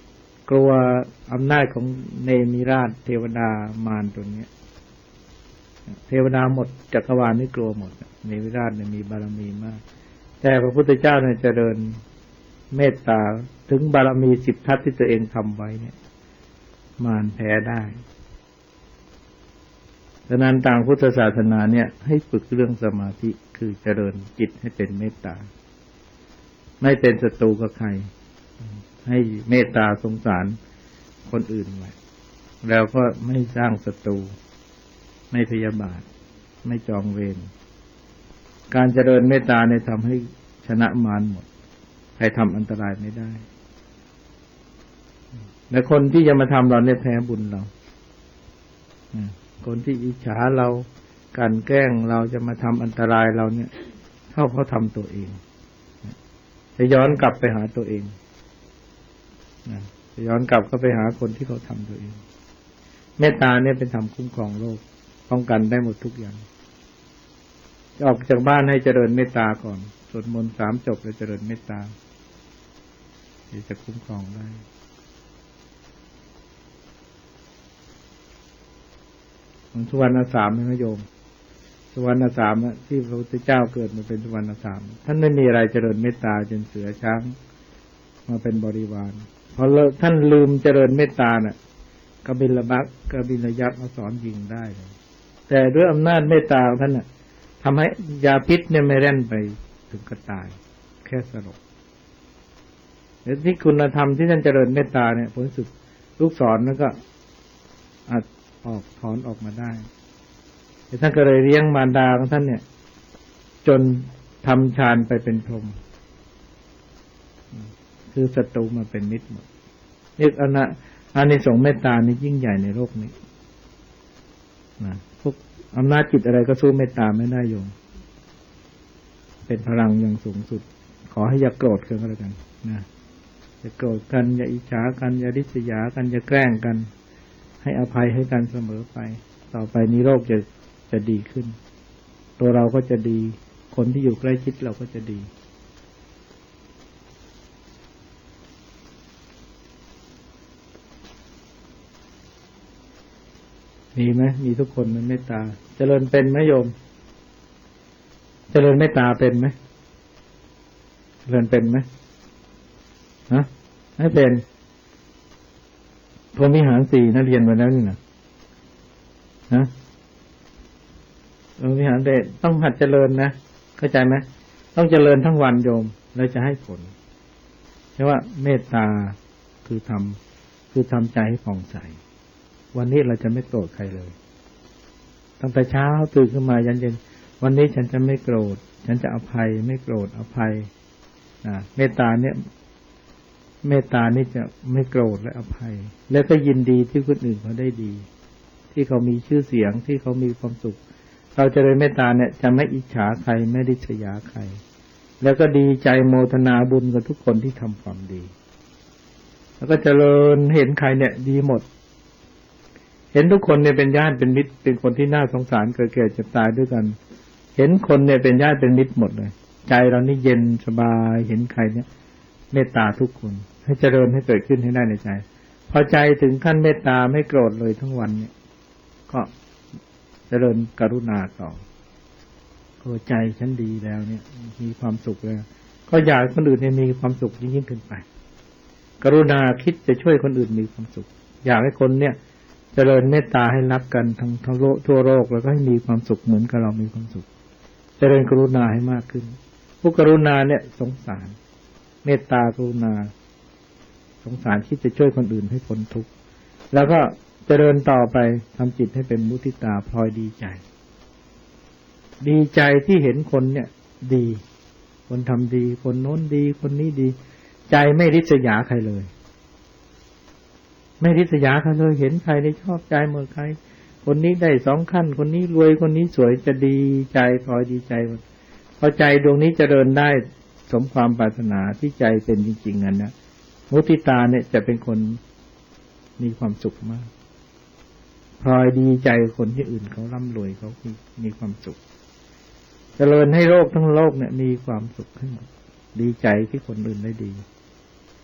กลัวอำนาจของเนมิราชเทวดามารตัวเนี้ยเทวดาหมดจักรวาลนี่กลัวหมดเนมิราชเนี่ยมีบารมีมาก แต่พระพุทธเจ้าเนี่ยเจริญเมตตาถึงบารมีสิบทัศที่ตัวเองทำไว้เนี่ย มารแพ้ได้ดังนั้นต่างพุทธศาสนาเนี่ย ให้ฝึกเรื่องสมาธิคือเจริญจิตให้เป็นเมตตา ไม่เป็นศัตรูกับใคร ให้เมตตาสงสารคนอื่นไว้แล้วก็ไม่สร้างศัตรู ไม่พยาบาท ไม่จองเวร การเจริญเมตตาเนี่ยทำให้ชนะมารหมด ใครทำอันตรายไม่ได้ และคนที่จะมาทำเราเนี่ยแพ้บุญเรา คนที่อิจฉาเราการแกล้งเราจะมาทำอันตรายเราเนี่ย เท่าเขาทำตัวเอง จะย้อนกลับไปหาตัวเอง ย้อนกลับก็ไปหาคนที่เขาทำตัวเอง เมตตาเนี่ยเป็นธรรมคุ้มครองโลก ป้องกันได้หมดทุกอย่างจะออกจากบ้านให้เจริญเมตตาก่อนสวดมนต์สามจบแล้วเจริญเมตตาจะคุ้มครองได้ของสุวรรณสามนะโยม สุวรรณสามที่พระพุทธเจ้าเกิดมาเป็นสุวรรณสามท่านไม่มีอะไรเจริญเมตตาจนเสือช้าง มาเป็นบริวาร พอท่านลืมเจริญเมตตาน่ะกบิลบักกบิลยักษ์มาสอนยิงได้เลยแต่ด้วยอำนาจเมตตาของท่านน่ะทำให้ยาพิษเนี่ยไม่แร่นไปถึงกระตาย แค่สลบแล้วที่คุณธรรมที่ท่านเจริญเมตตาเนี่ยผลสุดลูกศรแล้วก็อาจออกถอนออกมาได้แต่ท่านก็เลยเลี้ยงมารดาของท่านเนี่ย จนทำฌานไปเป็นพรหม คือศัตรูมาเป็นมิตรหมดนี่อนะอานิสงส์เมตตานี่ยิ่งใหญ่ในโลกนี้นะพวกอำนาจจิตอะไรก็สู้เมตตาไม่ได้โยมเป็นพลังอย่างสูงสุด ขอให้อย่ากโกรธกันก็แล้วกันนะอย่าโกรธกัน อย่าอิจฉากันอย่าริษยากันอย่าแกล้งกัน ให้อภัยให้กันเสมอไป ต่อไปนี้โลกจะจะดีขึ้น ตัวเราก็จะดี คนที่อยู่ใกล้ชิดเราก็จะดี มีไหมมีทุกคนมันเมตตา เจริญเป็นไหมโยม เจริญเมตตาเป็นไหมเจริญเป็นไหมฮะไม่เป็นพรมิหารสี่นักเรียนมาแล้วนี่นะนะพรมิหารเดต้องหัดเจริญนะเข้าใจไหมต้องเจริญทั้งวันโยม แล้วจะให้ผลใช่ว่าเมตตาคือทำคือทำใจให้ผ่องใส วันนี้เราจะไม่โกรธใครเลย ตั้งแต่เช้าตื่นขึ้นมายันเย็น วันนี้ฉันจะไม่โกรธ ฉันจะอภัย ไม่โกรธ อภัยนะเมตตาเนี่ย เมตตานี่จะไม่โกรธและอภัย แล้วก็ยินดีที่คนอื่นเขาได้ดี ที่เขามีชื่อเสียงที่เขามีความสุข เราจะเลยเมตตาเนี่ย จะไม่อิจฉาใคร ไม่ดิษยาใคร แล้วก็ดีใจโมทนาบุญกับทุกคนที่ทำความดี แล้วก็เจริญเห็นใครเนี่ย ดีหมด เห็นทุกคนเนี่ยเป็นญาติเป็นมิตร เป็นคนที่น่าสงสารเกิดแก่เจ็บตายด้วยกัน เห็นคนเนี่ยเป็นญาติเป็นมิตรหมดเลย ใจเรานี่เย็นสบายเห็นใครเนี่ย เมตตาทุกคน ให้เจริญให้เกิดขึ้นให้ได้ในใจ พอใจถึงขั้นเมตตาไม่โกรธเลยทั้งวันเนี่ย ก็เจริญกรุณาต่อโอ้ใจฉันดีแล้วเนี่ย มีความสุขแล้ว ก็อยากคนอื่นเนี่ยมีความสุขยิ่งยิ่งขึ้นไป กรุณาคิดจะช่วยคนอื่นมีความสุข อยากให้คนเนี่ย เจริญเมตตาให้รักกันทั้งทั้งโลกทั่วโลกแล้วก็ให้มีความสุขเหมือนกับเรามีความสุข เจริญกรุณาให้มากขึ้น ผู้กรุณาเนี่ยสงสาร เมตตากรุณา สงสารที่จะช่วยคนอื่นให้พ้นทุกข์แล้วก็เจริญต่อไปทำจิตให้เป็นมุทิตาพลอยดีใจ ดีใจที่เห็นคนเนี่ย ดี คนทำดี คนโน้นดี คนนี้ดี ใจไม่ริษยาใครเลย ไม่ริษยาเขาเลยเห็นใครได้ชอบใจเมื่อใคร คนนี้ได้สองขั้น คนนี้รวยคนนี้สวยจะดีใจพอดีใจพอใจดวงนี้จเจริญได้สมความปรารถนาที่ใจเป็นจริงๆนั่นนะมุติตาเนี่ยจะเป็นคนมีความสุขมากพลอยดีใจคนที่อื่นเขาร่ำรวยเขามีมีความสุขจเจริญให้โลกทั้งโลกเนี่ย มีความสุขขึ้น ดีใจที่คนอื่นได้ดี